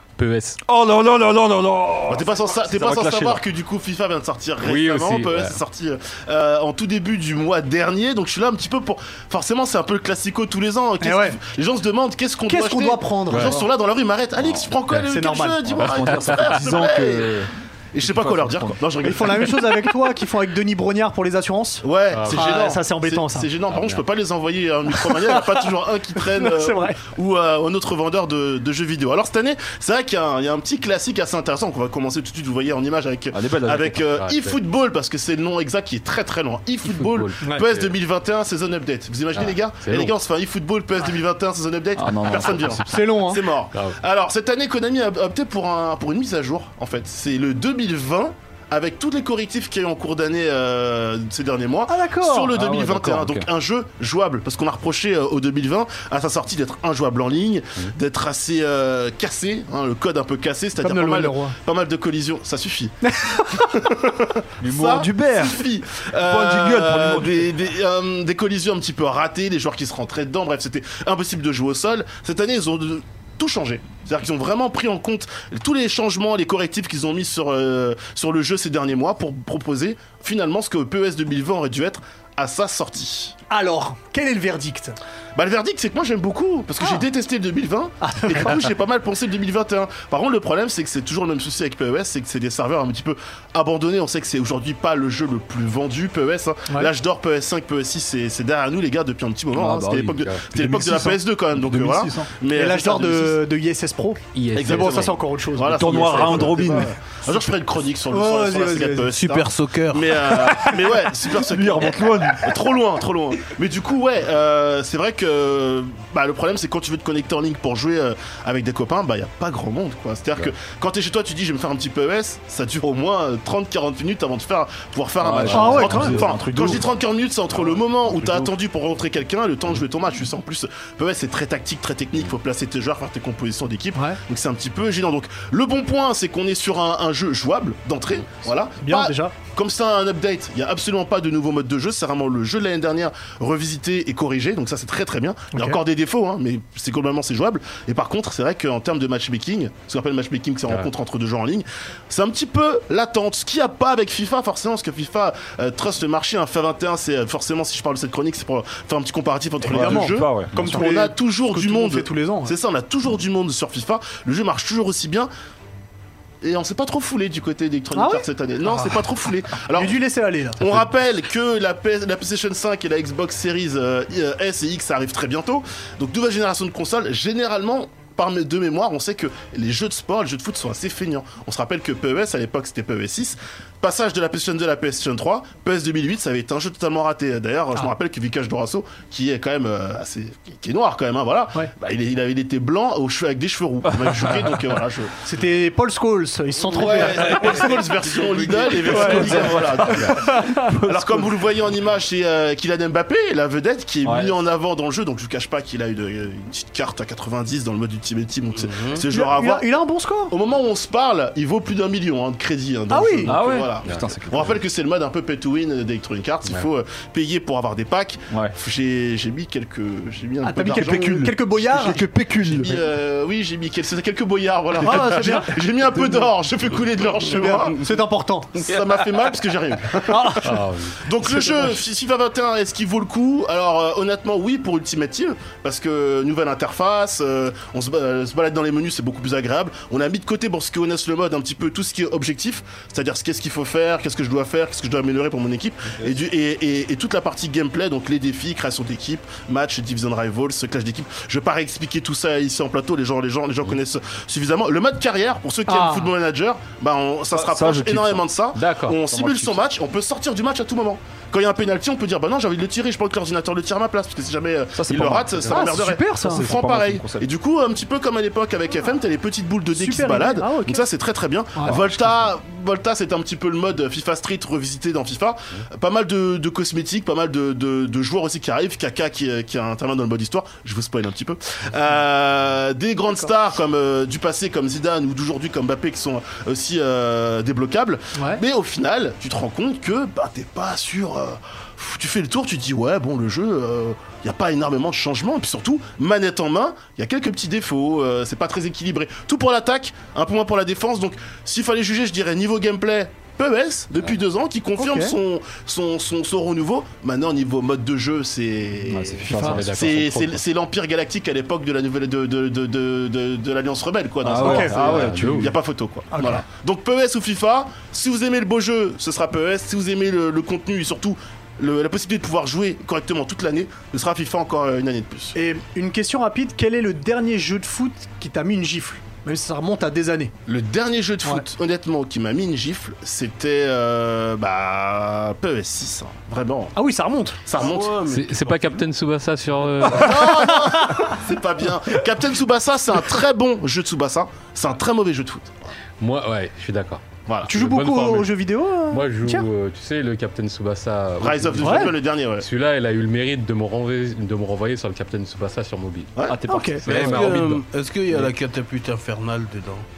PES. Oh non, non, non, non, non, non Bah, T'es pas sans, sa- ça t'es pas va sans clasher, savoir là. que du coup FIFA vient de sortir Oui, récemment. aussi, PES ouais. est sorti euh, en tout début du mois dernier. Donc je suis là un petit peu pour. Forcément, c'est un peu le classico tous les ans. Qu'est-ce Eh ouais. que- Les gens se demandent qu'est-ce qu'on Qu'est-ce doit qu'on acheter doit prendre Les gens sont là dans la rue, ils m'arrêtent. Alex, tu prends quoi Ouais, le- c'est quel normal. jeu Dis-moi. se mentir, ça fait frère, s'il 10 te ans plaît. que. Et je sais pas quoi leur dire quoi. Non, je rigole. Ils font la même chose avec toi qu'ils font avec Denis Brognard pour les assurances Ouais, c'est Ah, gênant. ça, c'est embêtant, ça. Ah, C'est gênant. Par contre, je peux pas les envoyer à un micromania. Il n'y a pas toujours un qui traîne Non, c'est euh, vrai. ou à un autre vendeur de, de jeux vidéo. Alors cette année, c'est vrai qu'il y, a un- il y a un petit classique assez intéressant qu'on va commencer tout de suite. Vous voyez en image avec Elle est belle, la avec euh, Ah, eFootball parce que c'est le nom exact qui est très très long. eFootball eFootball. Ouais, PES c'est- 2021 saison update. Vous imaginez Ah, les gars c'est Et les long. gars, on se fait un eFootball PES 2021 saison update. Ah, non, non, Personne vient. C'est long, hein C'est mort. Grave. Alors cette année, Konami a opté pour un pour une mise à jour. En fait, c'est le 2020 avec tous les correctifs qu'il y a eu en cours d'année euh, ces derniers mois Ah, d'accord. sur le Ah ouais, 2021. d'accord, Donc ok. un jeu jouable, parce qu'on a reproché euh, au 2020 à sa sortie d'être injouable en ligne, Mhm. d'être assez euh, cassé, hein, le code un peu cassé, c'est-à-dire Comme pas, le mal- Leroy. pas mal de collisions. Ça suffit. L'humour Ah, Ça d'Hubert. suffit. jingle pour l'humour des, des, euh, des collisions un petit peu ratées, des joueurs qui se rentraient dedans, bref, c'était impossible de jouer au sol. Cette année, ils ont de- tout changé. C'est-à-dire qu'ils ont vraiment pris en compte tous les changements, les correctifs qu'ils ont mis sur, euh, sur le jeu ces derniers mois pour proposer finalement ce que E PES 2020 aurait dû être à sa sortie. Alors, quel est le verdict Bah le verdict c'est que moi j'aime beaucoup parce que Ah. j'ai détesté le 2020 et du coup j'ai pas mal pensé le 2021. Par contre le problème c'est que c'est toujours le même souci avec PES, c'est que c'est des serveurs un petit peu abandonnés. On sait que c'est aujourd'hui pas le jeu le plus vendu PES. hein. Ouais. L'âge d'or PES 5, PES 6 E c'est- c'est derrière nous les gars depuis un petit moment. Ah, hein. bah C'était oui, l'époque de, gars. c'était l'époque de la 2006, PS2 quand même donc euh, 2006, voilà. hein. Mais Et euh, l'âge c'est ça, d'or 2006. de, de ISS Pro ISS. C'est bon, ça Exactement. c'est encore autre chose. Voilà, c'est- Tournoi c'est- round c'est- robin. Un jour je ferai une chronique sur le Ouais, sur la- vas-y, sur la E vas-y, saga vas-y. PES, Super soccer. mais, euh, mais ouais, super soccer. Lui, il remonte loin. lui. Euh, trop loin, trop loin. Mais du coup, ouais, euh, c'est vrai que bah, le problème, c'est quand tu veux te connecter en ligne pour jouer euh, avec des copains, bah, il a pas grand monde, quoi. C'est-à-dire que quand t'es chez toi, tu dis, je vais me faire un petit PES, ça dure au moins euh, 30-40 minutes avant de faire, pouvoir faire un Ah match. ouais, ah ouais, Entre- quand même. enfin, Un truc de quand je dis ouf. 30-40 minutes, c'est entre le moment où truc t'as de ouf. attendu pour rencontrer quelqu'un et le temps de jouer ton match. Tu sais, en plus, PES, c'est très tactique, très technique, faut placer tes joueurs, faire tes compositions d'équipe. Ouais. Donc c'est un petit peu gênant. Donc le bon point, c'est qu'on est sur un, un jeu jouable d'entrée, voilà. Bien Pas- déjà. comme c'est un update, il n'y a absolument pas de nouveau mode de jeu. C'est vraiment le jeu de l'année dernière revisité et corrigé. Donc ça, c'est très très bien. Il y a Ok. encore des défauts, hein, mais c'est globalement c'est jouable. Et par contre, c'est vrai qu'en termes de matchmaking, ce qu'on appelle matchmaking, c'est Ouais. rencontre entre deux joueurs en ligne, c'est un petit peu l'attente. Ce qu'il n'y a pas avec FIFA, forcément, parce que FIFA euh, trust le marché. Un FA21, c'est euh, forcément, si je parle de cette chronique, c'est pour faire un petit comparatif entre Évidemment, les deux jeux. Pas, Ah ouais. Comme tous on les- a toujours que du tout le monde. fait tous les ans. ouais. C'est ça, on a toujours du monde sur FIFA. Le jeu marche toujours aussi bien. Et on s'est pas trop foulé du côté d'Electronic Ah ouais Arts cette année. Non, c'est pas trop foulé. Alors, hein. J'ai dû laisser aller là. on rappelle que la, PS la PlayStation 5 et la Xbox Series euh, I- euh, S et X arrivent très bientôt. Donc nouvelle génération de consoles, généralement par mes- de mémoire, on sait que les jeux de sport, les jeux de foot sont assez feignants. On se rappelle que PES à l'époque c'était PES 6. Passage de la PlayStation 2 à la PlayStation E 3, PES 2008, ça avait été un jeu totalement raté. D'ailleurs, je me rappelle que Vikash Dorasso, qui est quand même euh, assez, qui est noir quand même, hein, voilà, Ouais. Bah, il, est- il avait été blanc aux cheveux avec des cheveux roux. Il m'a choqué, donc euh, voilà, je, C'était Paul Scholes, ils se sont trompés. Ouais, c'était Paul Scholes version Lidl et version Lidl, voilà. Alors comme vous le voyez en image, c'est euh, Kylian Mbappé, la vedette qui est Ouais. mise en avant dans le jeu. Donc je vous cache pas qu'il a une, une petite carte à 90 dans le mode Ultimate Team. Donc c'est- Mhm. c'est Il genre à a, il voir. a- il a un bon score. Au moment où on se parle, il vaut plus d'un million hein, de crédit. hein, dans Ah le oui. jeu. Donc, Ah ouais. voilà. Putain, c'est On rappelle que c'est le mode un peu pay to win d'Electronic Arts. Il faut euh, payer pour avoir des packs. Ouais. J'ai j'ai mis quelques. J'ai mis un Ah, peu t'as mis d'argent. quelques, quelques boyards. Quelques pécules. J'ai mis, euh, oui, j'ai mis quel- c'était quelques boyards, voilà. Ah, c'est bien. J'ai mis un peu d'or, je fais couler de l'or chez moi. C'est important. Ça m'a fait mal parce que j'ai rien eu. Ah, oui. Donc le jeu FIFA 21, est-ce qu'il vaut le coup Alors euh, honnêtement oui pour Ultimate Team parce que nouvelle interface, euh, on se, ba- euh, se balade dans les menus, c'est beaucoup plus agréable. On a mis de côté pour ce qui honest le mode un petit peu tout ce qui est objectif, c'est-à-dire ce qu'est-ce qu'il faut faire, qu'est-ce que je dois faire, qu'est-ce que je dois améliorer pour mon équipe et, du- et- et- et toute la partie gameplay, donc les défis, création d'équipe, match, division rivals, clash d'équipe. Je vais pas réexpliquer tout ça ici en plateau, les gens, les gens, les gens connaissent suffisamment. Le mode carrière pour ceux qui Ah. aiment Football Manager, bah on- ça se Ça, ça, rapproche je kiffe, énormément de ça. D'accord. On Moi, simule je son kiffe. match, on peut sortir du match à tout moment. Quand il y a un penalty, on peut dire bah non, j'ai envie de le tirer, je prends que l'ordinateur le tire à ma place, parce que si jamais euh, Ça, c'est il pas le mal. rate, ça Ah, m'emmerderait. super ça. Ça, c'est- Franc pas mal pareil. comme concept. Et du coup, un petit peu comme à l'époque avec FM, t'as les petites boules de dé qui se Super baladent. idée. Ah, ok. Donc ça, c'est très très bien. Ouais. Volta, Volta, c'est un petit peu le mode FIFA Street revisité dans FIFA. Pas mal de, de cosmétiques, pas mal de, de- de joueurs aussi qui arrivent. Kaka qui, euh, qui intervient dans le mode histoire. Je vous spoil un petit peu. Euh, des grandes stars comme euh, du passé comme Zidane ou d'aujourd'hui comme Mbappé qui sont aussi euh, débloquables. Ouais. Mais au final, tu te rends compte que bah, t'es pas sûr. euh, pff, tu fais le tour, tu te dis ouais bon le jeu, il y a pas énormément de changements et puis surtout manette en main, il y a quelques petits défauts, euh, c'est pas très équilibré. Tout pour l'attaque, un peu moins pour la défense. Donc s'il fallait juger, je dirais niveau gameplay. PES depuis deux ans qui confirme Ok. son, son, son, son renouveau. Maintenant niveau mode de jeu c'est Ouais, c'est FIFA, Ah, ça, on est d'accord, c'est- son c'est- propre. c'est l'empire galactique à l'époque de la nouvelle de, de, de, de, de- de l'alliance rebelle quoi. Dans Ah ce ouais, sens. ah ouais, C'est- tu- y a pas photo quoi. Voilà. Donc PES ou FIFA, si vous aimez le beau jeu, ce sera PES. Si vous aimez le, le contenu et surtout le- la possibilité de pouvoir jouer correctement toute l'année, ce sera FIFA encore euh, une année de plus. Et une question rapide, quel est le dernier jeu de foot qui t'a mis une gifle Même si ça remonte à des années. Le dernier jeu de foot, honnêtement, qui m'a mis une gifle, c'était euh, bah, PES 6. hein. Vraiment, Ah oui, ça remonte. ça remonte. C'est- C'est pas Captain Tsubasa sur. euh, C'est pas bien. Ah Captain Tsubasa, c'est un très bon jeu de Tsubasa. C'est un très mauvais jeu de foot. Moi, ouais, je suis d'accord. Voilà. Tu joues Bonne beaucoup formule. aux jeux vidéo euh, Moi, je Pierre joue, euh, tu sais, le Captain Tsubasa. Rise of the Ouais. Champions, le dernier, ouais. Celui-là, il a eu le mérite de me, renvoyer, de me renvoyer sur le Captain Tsubasa sur mobile. Ouais. Ah, t'es Ok. parti. Ouais, Est-ce ma que, orbite, euh, donc. est-ce qu'il y a la catapulte infernale dedans